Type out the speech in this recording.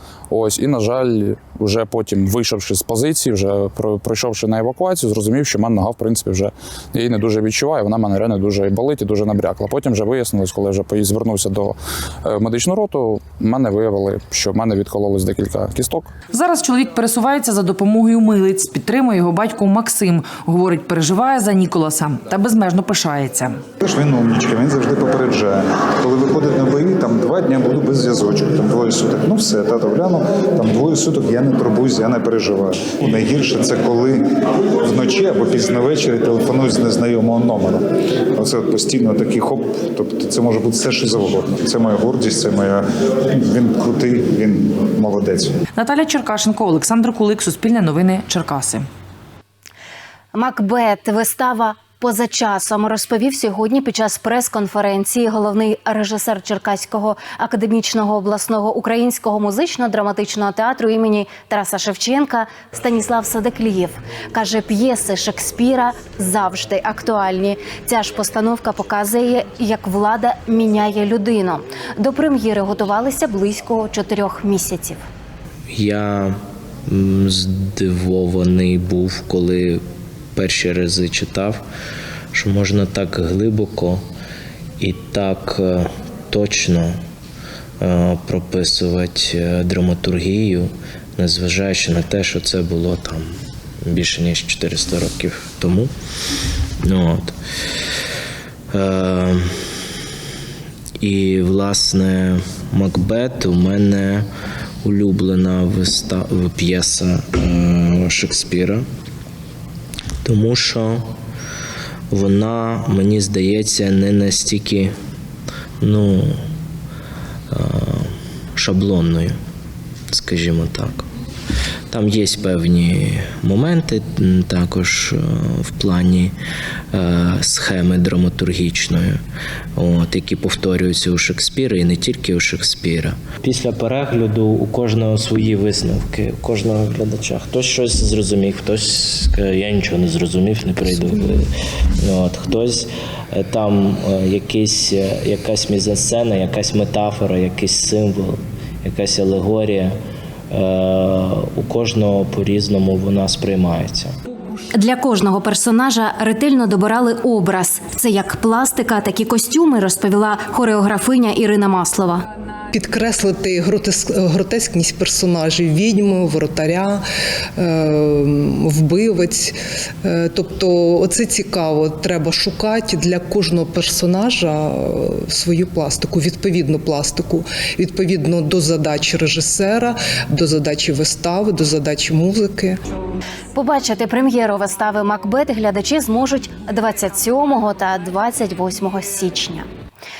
Ось і на жаль, вже потім, вийшовши з позиції, вже про- пройшовши на евакуацію, зрозумів, що в мене нога, в принципі, вже я її не дуже відчуваю. Вона мене реально дуже болить і дуже набрякла. Потім вже вияснилось, коли вже звернувся до е, медичного роту, мене виявили, що в мене відкололось декілька кісток. Зараз чоловік пересувається за допомогою милиць, підтримує його батько Максим. Говорить, переживає за Ніколаса та безмежно пишається. Він умнічка, він завжди попереджає. Коли виходить на бої, там два дні буду без зв'язочку, там двоє суток. Ну все, тато глянув, там двоє суток я не турбуюсь, я не переживаю. Найгірше це коли вночі або пізно ввечері телефонують з незнайомого номеру. Оце от постійно такий хоп. Тобто це може бути все, що завгодно. Це моя гордість, це моя. Він крутий, він молодець. Наталя Черкашенко, Олександр Кулик, Суспільне новини, Черкаси. Макбет вистава поза часом розповів сьогодні під час прес-конференції головний режисер Черкаського академічного обласного українського музично-драматичного театру імені Тараса Шевченка Станіслав Садеклієв. каже, п'єси Шекспіра завжди актуальні. Ця ж постановка показує, як влада міняє людину. До прем'єри готувалися близько чотирьох місяців. Я здивований був, коли перші рази читав, що можна так глибоко і так е, точно е, прописувати е, драматургію, незважаючи на те, що це було там більше ніж 400 років тому. Ну, От. Е, і, власне, Макбет у мене улюблена виста... п'єса е, Шекспіра, тому що вона, мені здається, не настільки ну, е, шаблонною, скажімо так. Там є певні моменти також е, в плані е, схеми драматургічної, от, які повторюються у Шекспіра і не тільки у Шекспіра. Після перегляду у кожного свої висновки, у кожного глядача. Хтось щось зрозумів, хтось скаже, я нічого не зрозумів, не прийду. От, хтось е, там якийсь, якась мізансцена, якась метафора, якийсь символ, якась алегорія. Е, у кожного по-різному вона сприймається. Для кожного персонажа ретельно добирали образ. Це як пластика, так і костюми, розповіла хореографиня Ірина Маслова. Підкреслити гротескність персонажів відьми, воротаря, е, вбивець. Е, Тобто, оце цікаво. Треба шукати для кожного персонажа е, свою пластику, відповідну пластику, відповідно до задачі режисера, до задачі вистави, до задачі музики. Побачити прем'єру вистави Макбет глядачі зможуть 27 та 28 січня.